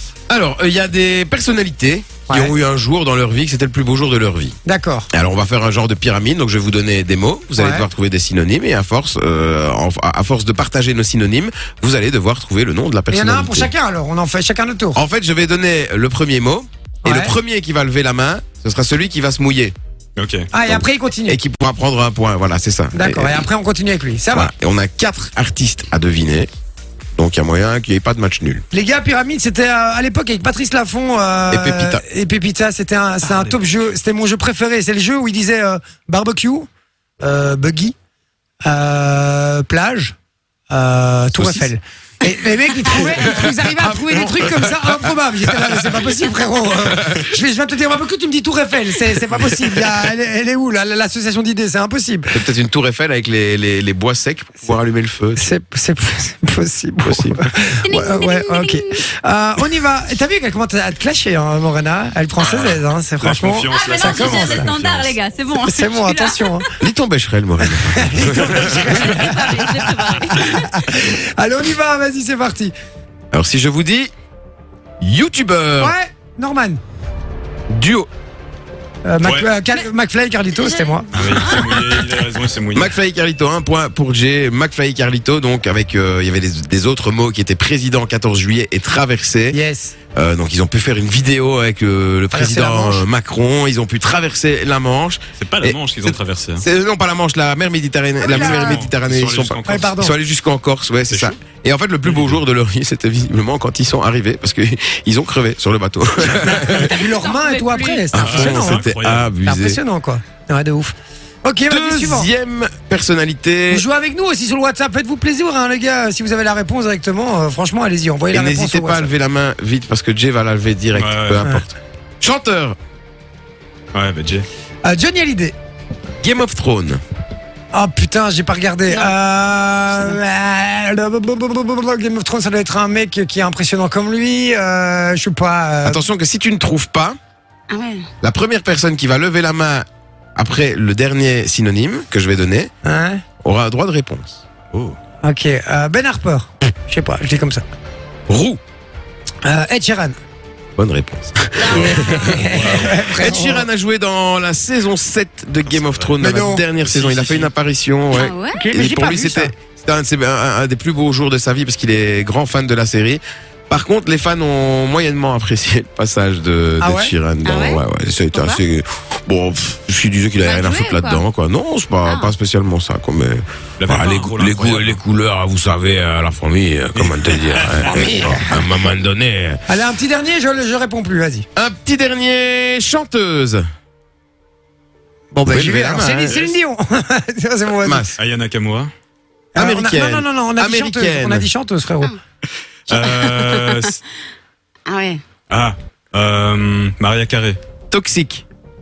Alors, il y a des personnalités qui Ouais. ont eu un jour dans leur vie que c'était le plus beau jour de leur vie. D'accord. Alors, on va faire un genre de pyramide. Donc, je vais vous donner des mots. Vous allez Ouais. devoir trouver des synonymes et à force, euh, en- à à force de partager nos synonymes, vous allez devoir trouver le nom de la Il y en personnalité. Oh. a un pour chacun, alors. On en fait chacun notre tour. En fait, je vais donner le premier mot et Ouais. le premier qui va lever la main, ce sera celui qui va se mouiller Ok. Ah, et après, il continue. et qui pourra prendre un point. Voilà, c'est ça. D'accord. Et après, on continue avec lui. Ça va. Voilà. Et on a quatre artistes à deviner. Donc, il y a moyen qu'il n'y ait pas de match nul. Les gars, Pyramide, c'était euh, à l'époque avec Patrice Laffont euh, Et Pépita. Et Pépita, c'était un, c'est un top jeu. C'était mon jeu préféré. C'est le jeu où il disait euh, barbecue, euh, buggy, euh, plage, euh, Tour Saucisse. Eiffel. Et les mecs, ils, trouvaient, ils arrivaient à trouver des trucs comme ça improbables. J'étais là, mais c'est pas possible, frérot. Euh, je, vais- je viens de te dire barbecue, tu me dis Tour Eiffel. C'est, c'est pas possible. Il y a- elle, est- elle est où, là, l'association d'idées C'est impossible. C'est peut-être une tour Eiffel avec les, les, les bois secs pour pouvoir allumer le feu. C'est, c'est, c'est possible. Possible. Ouais, euh, ouais, ok. Euh, on y va. Et T'as vu qu'elle commence à te clasher, hein, Morena. Elle prend ses aises, hein, c'est La franchement. confiance, Ah, mais la non, je commence, gère la les standards, les gars, c'est bon. C'est bon, Je suis là. attention. hein. Dis ton Becherel, Maureen. J'ai préparé. Allez, on y va, vas-y, c'est parti. Alors, si je vous dis YouTuber, Ouais, Norman. duo, Euh, Mac- Ouais. euh, Cal- McFly et Carlito, c'était moi. Ah oui, il s'est mouillé, il a raison, il s'est mouillé. McFly et Carlito, un point pour Jay, McFly et Carlito, donc avec, euh, il y avait des, des autres mots qui étaient président 14 juillet et traversé. Yes. Euh, donc ils ont pu faire une vidéo avec euh, le Traverser Ah, la président Manche. euh, Macron, ils ont pu traverser la Manche. C'est pas la Et- manche qu'ils ont traversée. hein. C'est non pas la Manche, la mer Méditerranée, la Ah, là. mer Méditerranée, ils allés sont pas- jusqu'en Ouais, Corse. pardon. Ils sont allés jusqu'en Corse, ouais, c'est C'est ça. chaud. Et en fait, le plus beau jour de leur vie, c'était visiblement quand ils sont arrivés, parce que ils ont crevé sur le bateau. T'as vu leurs J'en mains et pouvais tout plus. après, c'était Ah, impressionnant. hein. c'est C'était incroyable. C'est abusé. impressionnant, quoi. Ouais, de ouf. Ok, vas-y, suivant. Deuxième personnalité. Vous jouez avec nous aussi sur le WhatsApp. Faites-vous plaisir, hein, les gars. Si vous avez la réponse directement, euh, franchement, allez-y, envoyez Et la réponse. n'hésitez au pas à WhatsApp. lever la main vite parce que Jay va la lever direct, Ouais, peu ouais. importe. Chanteur, Ouais, bah Jay. Euh, Johnny Hallyday. Game of Thrones, Ah putain, j'ai pas regardé. Euh, euh, Game of Thrones, ça doit être un mec qui est impressionnant comme lui. Euh, je sais pas. euh, attention que si tu ne trouves pas, Ah ouais. la première personne qui va lever la main après le dernier synonyme que je vais donner hein aura un droit de réponse. ok. euh, ben Harper. Je sais pas, je dis comme ça. Roux, Euh, Ed Sheeran. bonne réponse. Ed Sheeran a joué dans la saison 7 de Game of Thrones, Mais dans la non. dernière Si, saison. Il a si, fait si. une apparition. ouais. Ah ouais Ok, mais Et j'ai pour pas lui, vu ça. c'était c'était un, de ses- un- un des plus beaux jours de sa vie parce qu'il est grand fan de la série. Par contre, les fans ont moyennement apprécié le passage de, Ah d'Ed ouais Sheeran. dans- Ah ouais c'était Pourquoi assez- Bon, pff, je suis disais qu'il avait Mal rien à joué foutre ou là-dedans, quoi. Non, c'est pas, Ah. pas spécialement ça, quoi. Mais Il avait voilà, pas Ah, les, un rôle les goûts, incroyable. les couleurs, vous savez, euh, la famille, euh, comment te dire. hein, À un moment donné. Allez, un petit dernier, je, je réponds plus, vas-y. Un petit dernier, chanteuse. Bon, ben, ben, j'y vais, hein, Céline, hein. Céline Dion. C'est bon, vas-y. Masse. Aya Nakamura. Euh, on a- Américaine. non, non, non, on a dit chanteuse. Américaine. Mm. On a dit chanteuse, frérot. Euh, s- Ah ouais. ah, euh, Maria Carré. Toxique.